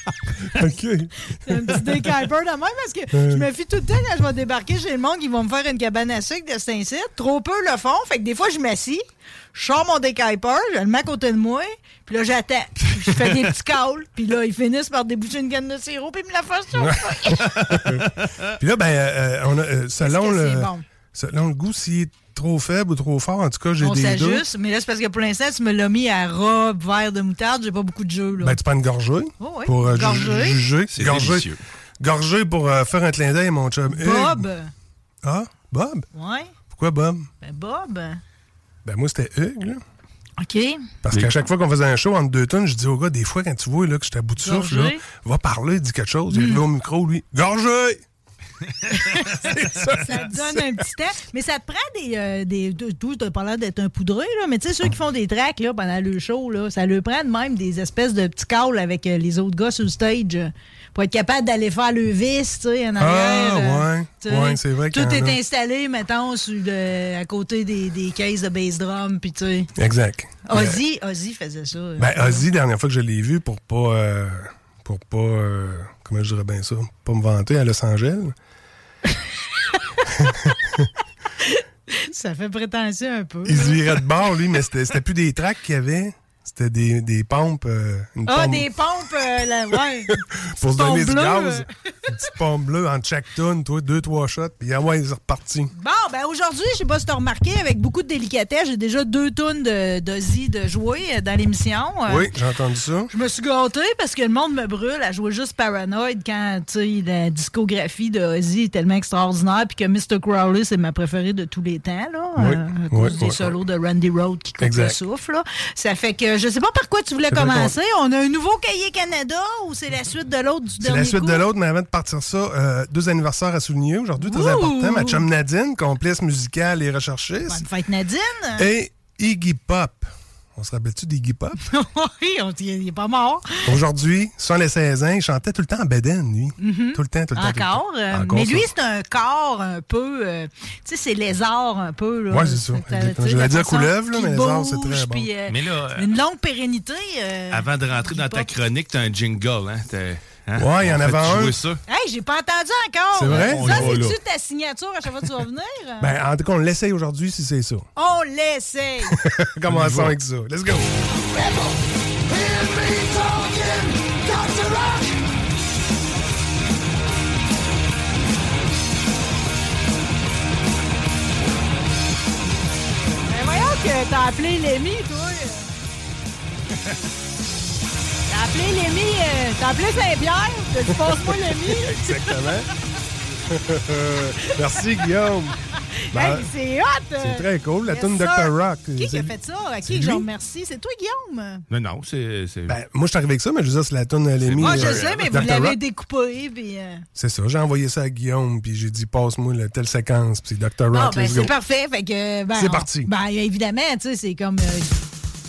OK. C'est un petit décaper de même parce que je me fie tout le temps quand je vais débarquer chez le monde, ils vont me faire une cabane à sucre de Saint-Cyr. Trop peu le font. Fait que des fois, je m'assis, je sors mon décaper, je le mets à côté de moi, puis là, j'attends. Je fais des petits calls, puis là, ils finissent par déboucher une canne de sirop, puis ils me la font sur Puis là, ben, euh, on a, euh, selon, le, bon? selon le goût, est trop faible ou trop fort, en tout cas, j'ai On des doutes. s'ajuste, mais là, c'est parce que pour l'instant, tu me l'as mis à robe, verre de moutarde, j'ai pas beaucoup de jeu, là. Ben, tu prends une gorgée Oh, oui. pour euh, ju- Gorgée. juger. C'est Gorgée. délicieux. Gorgée pour euh, faire un clin d'œil à mon chum. Hugues. Bob. Ah, Bob? Ouais. Pourquoi Bob? Ben, Bob. Ben, moi, c'était Hugues, là. OK. Parce qu'à chaque fois qu'on faisait un show entre deux tonnes, je dis au gars, des fois, quand tu vois là, que j'étais à bout de souffle, là, va parler, dis quelque chose. Il arrive au micro, lui. Gorgé! Ça te donne un petit temps. Mais ça te prend des. Euh, des tout, t'as pas l'air d'être un poudreux, là. Mais tu sais, ceux qui font des tracks là, pendant le show, là, ça leur prend même des espèces de petits calls avec euh, les autres gars sur le stage euh, pour être capable d'aller faire le vis, tu sais, en arrière. Ah, ouais. tu. Ouais, c'est vrai qu'il Tout est a. installé, mettons, sur le- à côté des, des caisses de bass drum, puis tu sais. Exact. Ozzy, Ozzy faisait ça. Ben, Ozzy, dernière fois que je l'ai vu, pour pas. pour pas. comment je dirais bien ça? Pas me vanter à Los Angeles. Ça fait prétentieux un peu. Il se virait de bord, lui, mais c'était c'était plus des tracks qu'il y avait. C'était des, des pompes. euh, une Ah, pompe des pompes, euh, là, ouais. pour se donner du gaz. Une petite pompe bleue en chaque tonne, toi, deux, trois shots, puis ah ouais, c'est reparti. Bon, ben aujourd'hui, je sais pas si t'as remarqué, avec beaucoup de délicatesse, j'ai déjà deux tonnes de- d'Ozzy de jouer euh, dans l'émission. Oui, j'ai entendu ça. Je me suis gâtée parce que le monde me brûle à jouer juste Paranoid quand, tu sais, la discographie de Ozzy est tellement extraordinaire puis que Mr. Crowley, c'est ma préférée de tous les temps, là. Oui, à oui, cause des oui, solos de Randy Road qui coupent le souffle, là. Ça fait que je sais pas par quoi tu voulais C'est commencer. On a un nouveau cahier Canada ou c'est la suite de l'autre du C'est dernier la suite coup? de l'autre, mais avant de partir ça, euh, deux anniversaires à souligner aujourd'hui, très important. Ma chum Nadine, complice musicale et recherchiste. Bonne fête, Nadine. Et Iggy Pop. On se rappelle-tu d'Iggy Pop? oui, on dit, il est pas mort. Aujourd'hui, sur les 16 ans, il chantait tout le temps en bedaine, lui. Tout le temps, tout le temps. tout le temps. Encore. euh, Encore mais lui, c'est un corps un peu. euh, tu sais, c'est lézard un peu. Là, Ouais, c'est ça, euh, tu J'allais la dire couleuvre, là, mais lézard, c'est très bon. puis, euh, Mais là, euh, Une longue pérennité. euh, avant de rentrer dans ta chronique, t'as un jingle, hein? Hein? Ouais, il y en avait un. Hey, j'ai pas entendu encore. C'est vrai? Ça, c'est-tu ta signature à chaque fois que tu vas venir? Ben, en tout cas, on l'essaye aujourd'hui si c'est ça. On l'essaye. Commençons avec ça. Let's go. Ben voyons que t'as appelé Lémi, toi. T'as appelé Lémi, euh, t'as appelé Saint-Pierre, t'as dit passe-moi Lémi. Exactement. Merci, Guillaume. Ben, Hey, c'est hot! euh. c'est très cool. La tune. Dr. Rock. Qui qui a fait ça? À qui que je remercie? C'est toi, Guillaume? Non, non, c'est. c'est- Ben, moi, je suis arrivé avec ça, mais je veux dire, c'est la tune à Lémi. Moi, euh, je sais, mais Dr. vous l'avez Rock. découpé, puis... euh, C'est ça. J'ai envoyé ça à Guillaume, puis j'ai dit, passe-moi la telle séquence, puis c'est Dr. Rock. Ah, ben, c'est parfait. Fait que, ben, C'est on- parti. Ben, évidemment, tu sais, c'est comme. euh,